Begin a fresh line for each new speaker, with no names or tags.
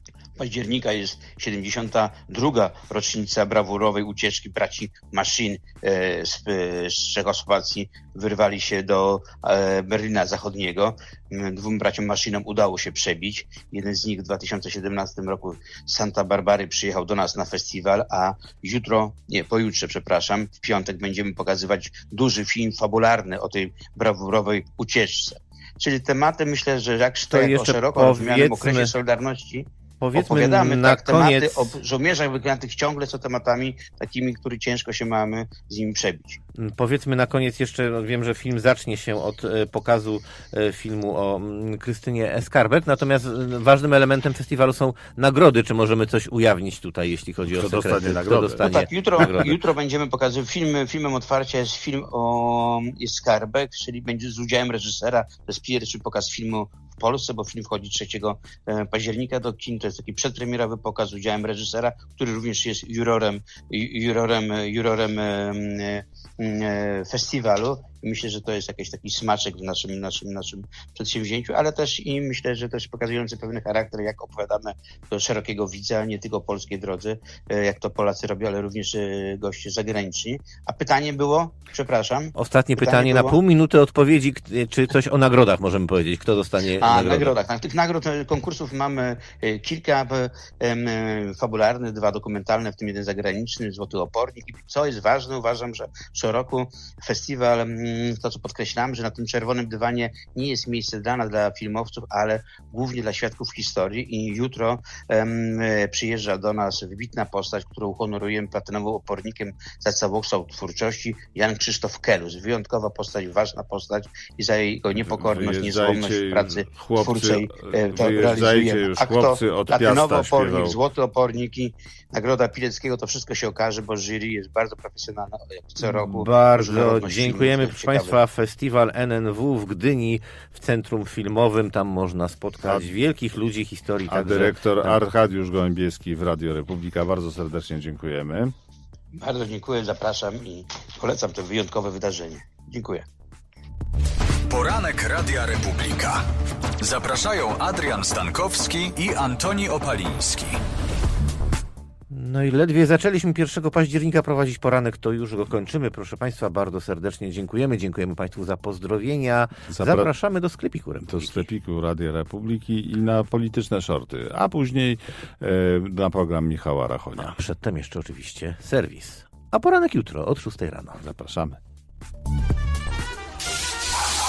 października jest 72. rocznica brawurowej ucieczki braci Maszyn e, z, z Czechosłowacji. Wyrwali się do e, Berlina Zachodniego. Dwóm braciom Maszynom udało się przebić. Jeden z nich w 2017 roku z Santa Barbary przyjechał do nas na festiwal, a jutro, nie, pojutrze, przepraszam, w piątek będziemy pokazywać duży film fabularny o tej brawurowej ucieczce. Czyli tematy myślę, że jak to jako szeroko rozumianym okresie Solidarności
Powiedzmy
opowiadamy,
na
tak, tematy
koniec-
o żołnierzach wyklętych ciągle są tematami takimi, które ciężko się mamy z nimi przebić.
Powiedzmy na koniec jeszcze, no wiem, że film zacznie się od e, pokazu e, filmu o mm, Krystynie Skarbek, natomiast e, ważnym elementem festiwalu są nagrody. Czy możemy coś ujawnić tutaj, jeśli chodzi
Kto
o sekrety?
dostanie
Kto
nagrodę?
dostanie
No tak, jutro,
nagrodę?
jutro będziemy pokazywać film, filmem otwarcia jest film o jest Skarbek, czyli będzie z udziałem reżysera. To jest pierwszy pokaz filmu Polsce, bo film wchodzi 3 e, października do kin. To jest taki przedpremierowy pokaz z udziałem reżysera, który również jest jurorem, ju- jurorem, jurorem e, e, festiwalu. Myślę, że to jest jakiś taki smaczek w naszym, naszym, naszym przedsięwzięciu, ale też i myślę, że też pokazujący pewien charakter, jak opowiadamy do szerokiego widza, nie tylko polskiej drodze, e, jak to Polacy robią, ale również e, goście zagraniczni. A pytanie było, przepraszam.
Ostatnie pytanie,
Pytanie
na pół minuty odpowiedzi, k- czy coś o nagrodach możemy powiedzieć? Kto dostanie
A,
nagrodę?
nagrodach. Tak, tych nagród, e, konkursów mamy e, kilka e, em, e, fabularnych, dwa dokumentalne, w tym jeden zagraniczny, Złoty Opornik. I co jest ważne, uważam, że co roku festiwal, mm, to co podkreślam, że na tym czerwonym dywanie nie jest miejsce dla nas, dla filmowców, ale głównie dla świadków historii. I jutro e, przyjeżdża do nas wybitna postać, którą honorujemy platynowym opornikiem za całokształt twórczości, Jan Krzysztof Kelus. Wyjątkowa postać, ważna postać i za jego niepokorność, niezłomność w pracy
chłopcy,
twórczej e, to
wyjeżdżajcie
realizujemy.
już,
A kto
chłopcy od
platynowy opornik,
śpiewał.
złoty opornik i nagroda Pileckiego, to wszystko się okaże, bo jury jest bardzo profesjonalne, jak co roku.
Bardzo dziękujemy,
ciekawe.
Państwa. Festiwal NNW w Gdyni w Centrum Filmowym. Tam można spotkać
A-
wielkich ludzi historii.
A
także-
dyrektor
tam-
Arkadiusz Gołębieski w Radio Republika. Bardzo serdecznie dziękujemy.
Bardzo dziękuję, zapraszam i polecam to wyjątkowe wydarzenie. Dziękuję.
Poranek Radia Republika. Zapraszają Adrian Stankowski i Antoni Opaliński.
No i ledwie zaczęliśmy 1 października prowadzić poranek, to już go kończymy. Proszę Państwa, bardzo serdecznie dziękujemy. Dziękujemy Państwu za pozdrowienia.
Zapra-
Zapraszamy do sklepiku
Do
Republiki.
sklepiku Radia Republiki i na polityczne shorty, a później e, na program Michała Rachonia.
Przedtem jeszcze oczywiście serwis. A poranek jutro od 6 rano.
Zapraszamy.